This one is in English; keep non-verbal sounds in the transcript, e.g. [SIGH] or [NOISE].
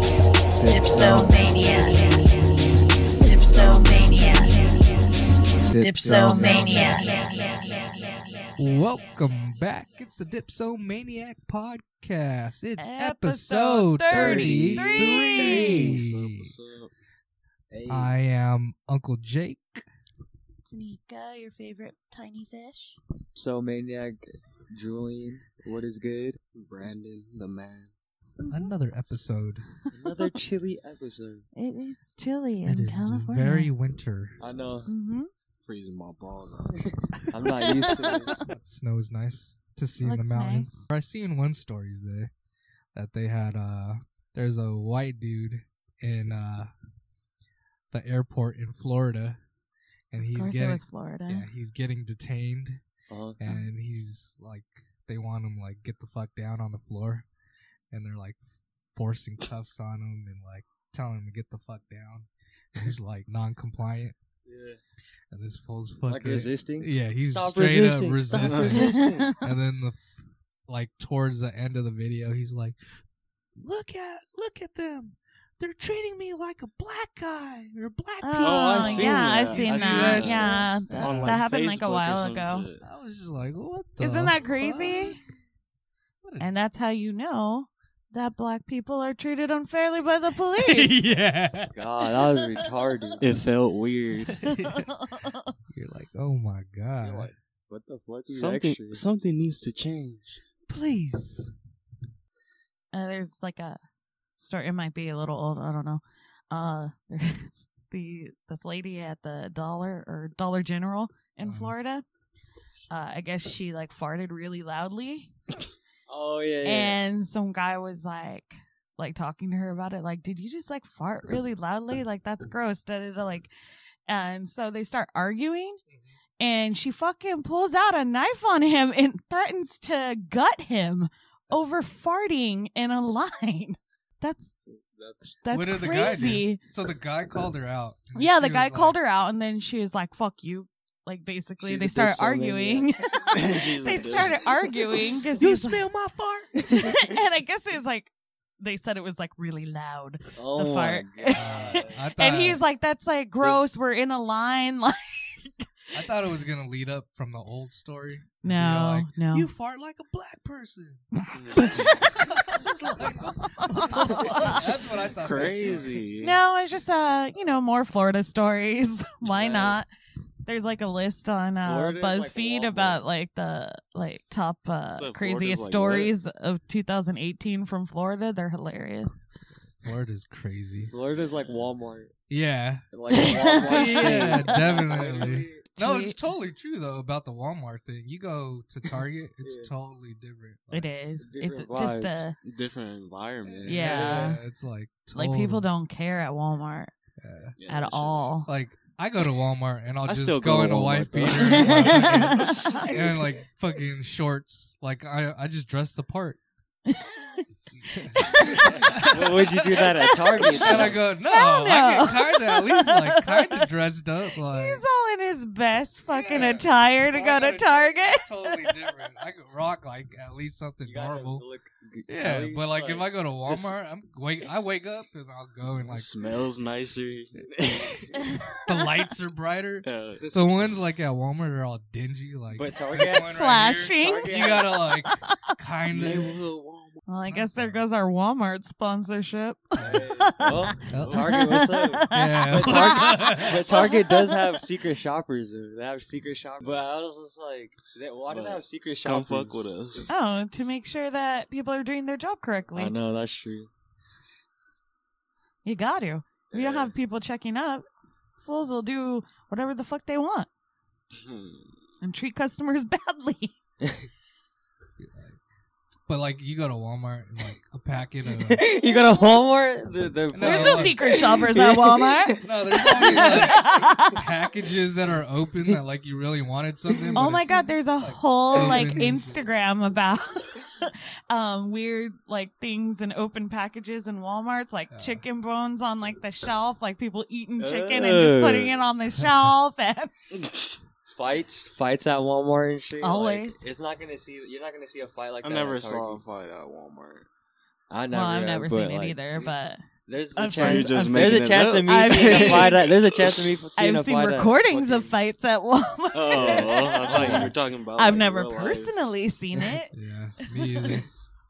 Dipsomaniac. Welcome back. It's the Dipsomaniac Podcast. It's Episode episode 33. 33. I am Uncle Jake. Tanika, your favorite tiny fish. So maniac, Julian, what is good? Brandon, the man. Another episode. Another chilly episode. It is chilly in It is California. very winter. I know. hmm Freezing my balls off. I'm not used to this. Snow is nice to see in the Looks mountains. I seen one story today that they had uh there's a white dude in uh the airport in Florida and Of he's course, it getting was Florida. yeah, he's getting detained Uh, and he's like they want him like get the fuck down on the floor and they're like forcing cuffs on him and like telling him to get the fuck down. And he's like non compliant yeah. and this fool's fucking Like resisting? Yeah, he's Stop straight resisting. up Stop resisting resisting. and then the f- like towards the end of the video he's like look at look at them they're treating me like a black guy or black Oh, people I've seen yeah, that. I've seen I see that. that Yeah, shit. that, On, that like, happened like a while ago. i was just like what the Isn't that crazy? fuck? What a- And that's how you know that black people are treated unfairly by the [LAUGHS] police. [LAUGHS] yeah [LAUGHS] God, I was retarded. It felt weird. [LAUGHS] you're like oh my god You're like, what the fuck? is something extra? something needs to change. please uh, there's like a story. It might be a little old. I don't know. Uh, [LAUGHS] there's the this lady at the Dollar or Dollar General in Uh-huh. Florida. Uh, I guess she like farted really loudly, oh yeah. yeah. and some guy was like, like talking to her about it. Like, did you just like fart really loudly? Like that's gross. Da, da, da, like, and so they start arguing. Mm-hmm. And she fucking pulls out a knife on him and threatens to gut him over farting in a [LAUGHS] line. That's That's that's what did crazy. the guy do so the guy called her out and Yeah, the she guy was called like, her out, and then she was like, "Fuck you!" Like basically, She's they a started arguing. dipsomaniac. [LAUGHS] [LAUGHS] She's a they dip- started arguing because you smell my fart [LAUGHS] and I guess it was like they said it was like really loud, oh my the fart. [LAUGHS] Uh, God. [LAUGHS] I thought, and he's like, "That's like gross. We're in a line." [LAUGHS] Like, I thought it was gonna lead up from the old story. and be no, like, no. You fart like a black person. [LAUGHS] It's like, what the [LAUGHS] fuck? That's what I thought. that Crazy. No, it's just uh, you know, more Florida stories. [LAUGHS] Why Yeah. not? There's like a list on uh, Florida's like BuzzFeed Walmart. about like the like top uh, So Florida's craziest like lit. stories of 2018 from Florida. They're hilarious. sounded. Florida's crazy. Florida's like Walmart. Yeah. Like Walmart. state. Yeah, definitely. No, Tweet. it's totally true though about the Walmart thing. You go to Target, it's Yeah. totally different. It is. It's different just vibes. a Different environment. Yeah. it's like like people total- don't care at Walmart yeah. Yeah, at it's just- [LAUGHS] all. Like I go to Walmart and I'll I just still go, go to in a Walmart, wife though. [LAUGHS] beater and, like, and, and, like fucking shorts. Like I, I just dress the part. [LAUGHS] Well, would [LAUGHS] you do that at Target? [LAUGHS] And I go, no, Hell I get no." kind of at least [LAUGHS] like kind of dressed up. Like He's all in his best fucking Yeah. attire to I go to gotta- [LAUGHS] Target. It's totally different. I could rock like at least something You gotta normal. look g- at Yeah, least, but like, if I go to this- Walmart, I'm wake. I wake up and I'll go [LAUGHS] and like smells nicer. the lights are brighter. Uh, The ones like at Walmart are all dingy. Like [LAUGHS] But Target- [LAUGHS] this one right here, Flashing. Target- you gotta like kind of. neighborhood Walmart. Well, I guess there goes our Walmart sponsorship. Hey, [LAUGHS] well, Target, what's up? Oh. Yeah. [LAUGHS] But Target- but Target does have secret shoppers. Though. They have secret shoppers. But I was just like, they, why do they But have secret Come shoppers? fuck with us. Oh, to make sure that people are doing their job correctly. I know that's true. You got to. If you don't Yeah. have people checking up, fools will do whatever the fuck they want Hmm. [LAUGHS] and treat customers [LAUGHS] [LAUGHS] badly. [LAUGHS] But like, you go to Walmart and like a packet of. [LAUGHS] [LAUGHS] you go to Walmart. The, the No, There's I'm no like- secret shoppers at Walmart. No, there's always like [LAUGHS] packages that are open that like you really wanted something. oh but my it's- god, there's a whole open like and- Instagram about [LAUGHS] um weird like things and open packages in Walmart's like Yeah. chicken bones on like the shelf, like people eating chicken and Oh. just putting it on the shelf and [LAUGHS] fights, fights at Walmart and shit. like, Always. it's not gonna see. You're not gonna see a fight like I that. never at saw a Target. fight at Walmart. I never. Well, I've never but, seen it like, either, but There's a I'm So you're chance. sorry. just I'm making making There's a it chance up. of me I've seeing a seen- fight. at- There's a chance of me seeing a I've seen fight at recordings of fucking- [LAUGHS] fights at Walmart. Oh, I thought [LAUGHS] you were talking Oh, about. I've like, never real life. personally [LAUGHS] seen it. Yeah, me [LAUGHS] either.